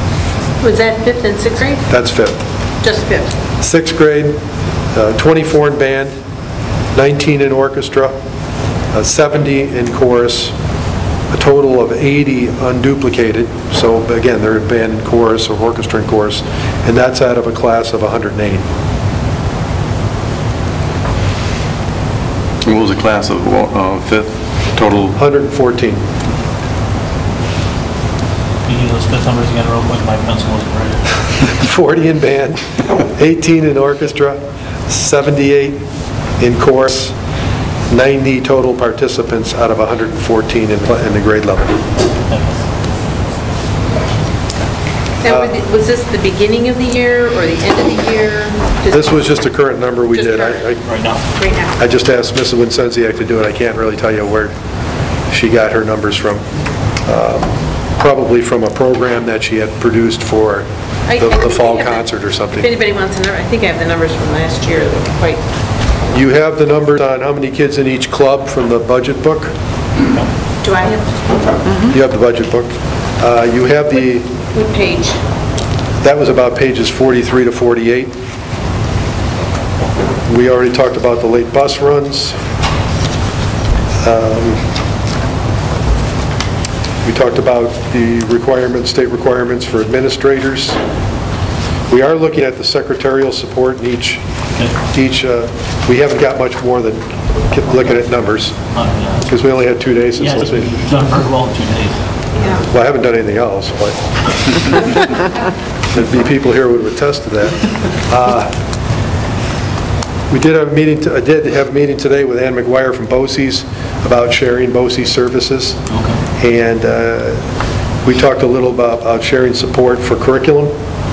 Was that fifth and sixth grade? That's fifth. Just fifth. Sixth grade, uh, 24 in band, 19 in orchestra, uh, 70 in chorus, a total of 80 unduplicated. So again, they're in band and chorus or orchestra and chorus, and that's out of a class of 108. And What was the class of, uh, fifth, total? 114. Can you those fifth numbers again real quick? My pencil wasn't ready. 40 in band, 18 in orchestra, 78 in chorus, 90 total participants out of 114 in in the grade level. Now, Uh, were the- was this the beginning of the year or the end of the year? This was just a current number we Just did. I- current. I- Right now. Right now. I just asked Mrs. Wincenziak to do it. I can't really tell you where she got her numbers from. Um, Probably from a program that she had produced for I- I the the think fall I have the- concert or If something. anybody wants to know, I think I have the numbers from last year, that were quite, You have the numbers on how many kids in each club from the budget book? do I have, You have the budget book. Uh, You have the, what page? that was about pages 43 to 48. We already talked about the late bus runs. Um, We talked about the requirements, state requirements for administrators. We are looking at the secretarial support in each, each, uh, we haven't got much more than keep looking at numbers, Yeah, because we only had two days since last it's meeting. it's done very well in two days. Yeah. Well, I haven't done anything else, but there'd be people here who would attest to that. Uh, We did have a meeting, t- I did have a meeting today with Ann McGuire from BOCES about sharing BOCES services. And uh, we talked a little about about sharing support for curriculum,